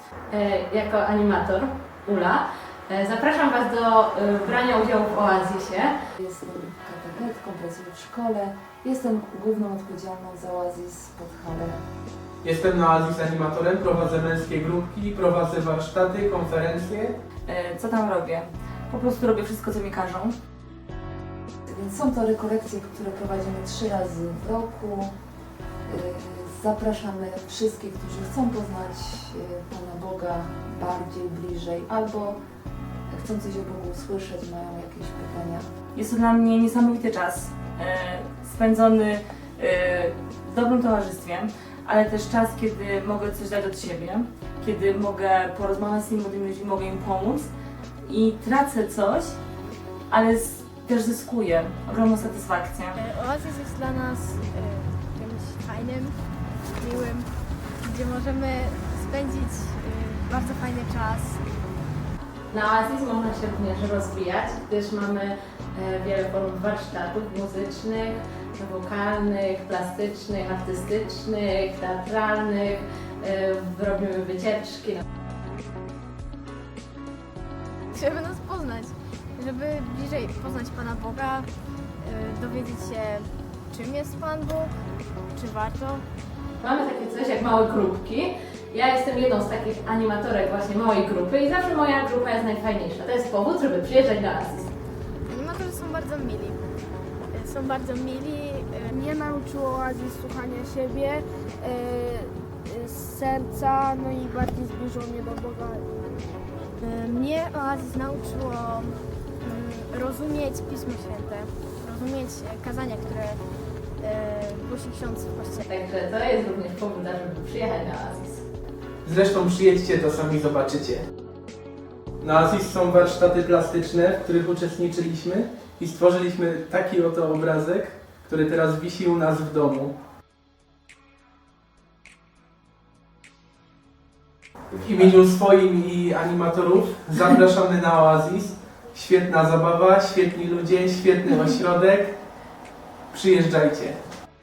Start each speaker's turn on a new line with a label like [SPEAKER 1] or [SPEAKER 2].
[SPEAKER 1] E, jako animator Ula. E, Zapraszam Was do e, brania udziału w Oazisie.
[SPEAKER 2] Jestem katechetką, pracuję w szkole. Jestem główną odpowiedzialną za Oazis Podhale.
[SPEAKER 3] Jestem na Azis animatorem, prowadzę męskie grupki, prowadzę warsztaty, konferencje.
[SPEAKER 4] E, Co tam robię? Po prostu robię wszystko, co mi każą.
[SPEAKER 2] Więc są to rekolekcje, które prowadzimy trzy razy w roku. Yy, Zapraszamy wszystkich, którzy chcą poznać yy, Pana Boga bardziej, bliżej, albo chcą coś o Bogu usłyszeć, mają jakieś pytania.
[SPEAKER 4] Jest to dla mnie niesamowity czas, e, spędzony w dobrym towarzystwie, ale też czas, kiedy mogę coś dać od siebie, kiedy mogę porozmawiać z tymi młodymi ludźmi, mogę im pomóc i tracę coś, ale z, też zyskuję ogromną satysfakcję.
[SPEAKER 5] E, Oasis jest dla nas e, czymś fajnym, miłym, gdzie możemy spędzić e, bardzo fajny czas.
[SPEAKER 1] Na Oasis można się również rozwijać, gdyż mamy wiele form warsztatów muzycznych, wokalnych, plastycznych, artystycznych, teatralnych. Robimy wycieczki.
[SPEAKER 5] Żeby nas poznać, żeby bliżej poznać Pana Boga, e, dowiedzieć się czym jest Pan Bóg, czy warto.
[SPEAKER 1] Mamy takie coś jak małe grupki. Ja jestem jedną z takich animatorek właśnie małej grupy i zawsze moja grupa jest najfajniejsza. To jest powód, żeby przyjeżdżać na Oasis.
[SPEAKER 5] Animatorzy są bardzo mili. Są bardzo mili. e,
[SPEAKER 6] Mnie nauczyło Oazji słuchania siebie, z serca, no i bardziej zbliżyło mnie do Boga.
[SPEAKER 5] Mnie Oazis nauczyło rozumieć Pismo Święte, rozumieć e, kazania, które e, głosi ksiądz w kościele.
[SPEAKER 1] Także to jest również powód, żeby przyjechać na Oasis.
[SPEAKER 3] Zresztą przyjedźcie, to sami zobaczycie. Na Azis są warsztaty plastyczne, w których uczestniczyliśmy i stworzyliśmy taki oto obrazek, który teraz wisi u nas w domu. W imieniu swoim i animatorów zapraszamy na Oasis. Świetna zabawa, świetni ludzie, świetny ośrodek. Przyjeżdżajcie.